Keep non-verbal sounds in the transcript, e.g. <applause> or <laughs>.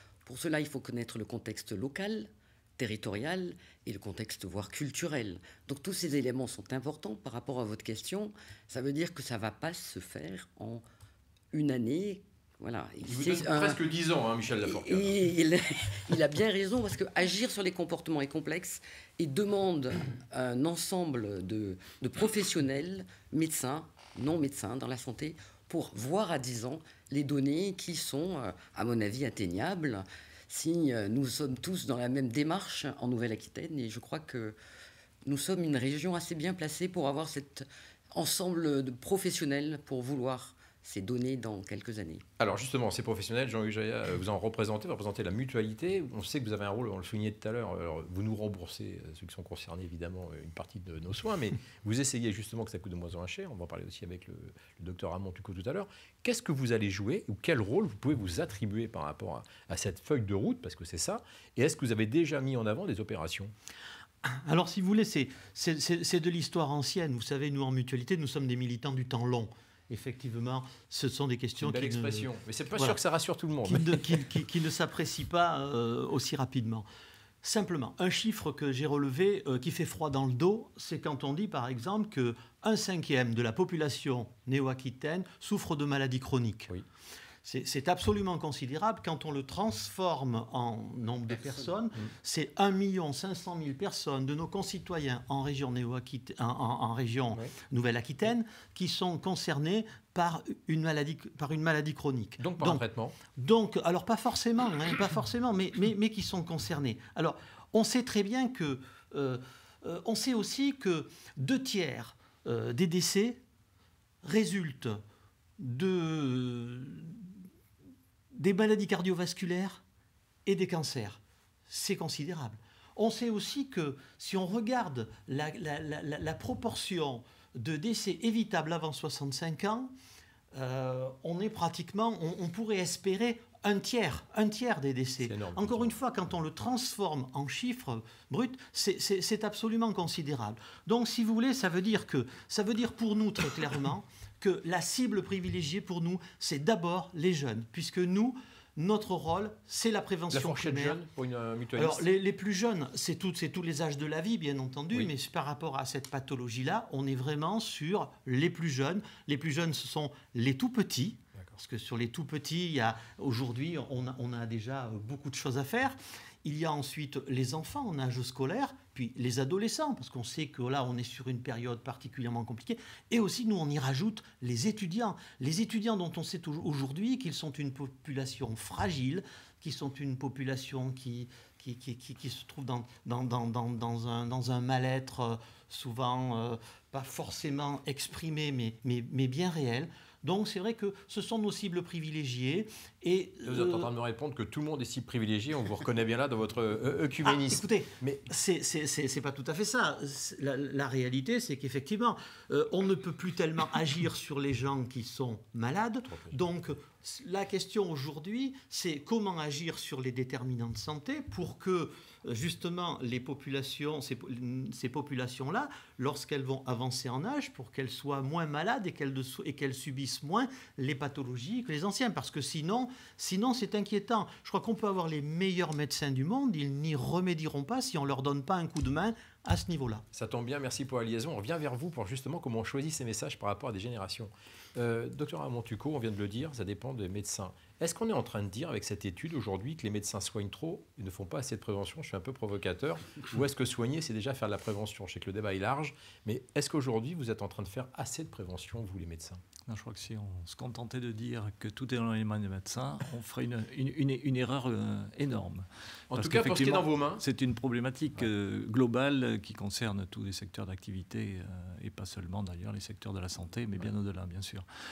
Pour cela, il faut connaître le contexte local, territorial et le contexte voire culturel. Donc tous ces éléments sont importants par rapport à votre question. Ça veut dire que ça ne va pas se faire en une année, voilà. Il vous donne presque 10 ans, hein, Michel Laforcade. Il, <laughs> il, a bien raison, parce que agir sur les comportements est complexe et demande un ensemble de, de professionnels, médecins, non médecins dans la santé, pour voir à 10 ans les données qui sont, euh, à mon avis, atteignables si euh, nous sommes tous dans la même démarche en Nouvelle-Aquitaine. Et je crois que nous sommes une région assez bien placée pour avoir cet ensemble de professionnels pour vouloir ces données dans quelques années. Alors justement, ces professionnels, Jean-Hugues euh, vous en représentez, vous représentez la mutualité. On sait que vous avez un rôle, on le soulignait tout à l'heure, vous nous remboursez, euh, ceux qui sont concernés évidemment, euh, une partie de nos soins, mais <laughs> vous essayez justement que ça coûte de moins en moins cher. On va en parler aussi avec le, docteur Ramon tout à l'heure. Qu'est-ce que vous allez jouer ou quel rôle vous pouvez vous attribuer par rapport à, à cette feuille de route, parce que c'est ça, et est-ce que vous avez déjà mis en avant des opérations? Alors, si vous voulez, c'est de l'histoire ancienne. Vous savez, nous, en mutualité, nous sommes des militants du temps long effectivement, ce sont des questions qui expression. mais c'est pas sûr que ça rassure tout le monde. <laughs> Qui, ne, s'apprécient pas euh, aussi rapidement. Simplement, un chiffre que j'ai relevé euh, qui fait froid dans le dos, c'est quand on dit par exemple que un cinquième de la population néo-aquitaine souffre de maladies chroniques. Oui. C'est absolument considérable. Quand on le transforme en nombre de personnes, mm. c'est 1 500 000 personnes de nos concitoyens en région, en, région Nouvelle-Aquitaine qui sont concernés par une maladie, par une maladie chronique. Donc par un traitement Donc, alors pas forcément, hein, pas forcément, mais, mais, mais, qui sont concernés. Alors, on sait très bien que... Euh, euh, on sait aussi que deux tiers euh, des décès résultent de, des maladies cardiovasculaires et des cancers. C'est considérable. On sait aussi que si on regarde la, proportion de décès évitables avant 65 ans, euh, on est pratiquement, on, pourrait espérer un tiers, un tiers des décès. Encore une fois, quand on le transforme en chiffres bruts, c'est absolument considérable. Donc, si vous voulez, ça veut dire que, ça veut dire pour nous très clairement <coughs> <coughs> <coughs> que la cible privilégiée pour nous, c'est d'abord les jeunes, puisque nous, notre rôle, c'est la prévention la primaire. Jeune pour une euh, Alors, les, plus jeunes, c'est tous les âges de la vie, bien entendu, mais par rapport à cette pathologie-là, on est vraiment sur les plus jeunes. Les plus jeunes, ce sont les tout petits. Parce que sur les tout petits, aujourd'hui, on, on a déjà beaucoup de choses à faire. Il y a ensuite les enfants en âge scolaire, les adolescents, parce qu'on sait que là, on est sur une période particulièrement compliquée. Et aussi, nous, on y rajoute les étudiants. Les étudiants dont on sait aujourd'hui qu'ils sont une population fragile, qui sont une population qui, qui, qui, se trouve dans, dans, dans, dans un, un mal-être euh, souvent euh, pas forcément exprimé, mais, mais, mais bien réel. Donc c'est vrai que ce sont nos cibles privilégiées. Et, vous êtes en train de me répondre que tout le monde est cible privilégié, on vous reconnaît bien là dans votre euh, œcuménisme. Ah, écoutez, mais c'est pas tout à fait ça. La, réalité, c'est qu'effectivement, euh, on ne peut plus tellement <laughs> agir sur les gens qui sont malades. Donc la question aujourd'hui, c'est comment agir sur les déterminants de santé pour que justement les populations, ces, populations-là, lorsqu'elles vont avancer en âge, pour qu'elles soient moins malades et qu'elles, subissent moins les pathologies que les anciens. Parce que sinon, sinon c'est inquiétant. Je crois qu'on peut avoir les meilleurs médecins du monde, ils n'y remédieront pas si on ne leur donne pas un coup de main à ce niveau-là. Ça tombe bien, merci pour la liaison. On revient vers vous pour justement comment on choisit ces messages par rapport à des générations. Euh, docteur Amontuco, on vient de le dire, ça dépend des médecins. Est-ce qu'on est en train de dire avec cette étude aujourd'hui que les médecins soignent trop et ne font pas assez de prévention? Je suis un peu provocateur. <laughs> Ou est-ce que soigner, c'est déjà faire de la prévention? Je sais que le débat est large, mais est-ce qu'aujourd'hui, vous êtes en train de faire assez de prévention, vous les médecins? Je crois que si on se contentait de dire que tout est dans les mains des médecins, on ferait une, une, une, erreur euh, énorme. En tout cas, pour ce qui est dans vos mains. C'est une problématique euh, globale qui concerne tous les secteurs d'activité, euh, et pas seulement d'ailleurs les secteurs de la santé, mais bien au-delà, bien sûr.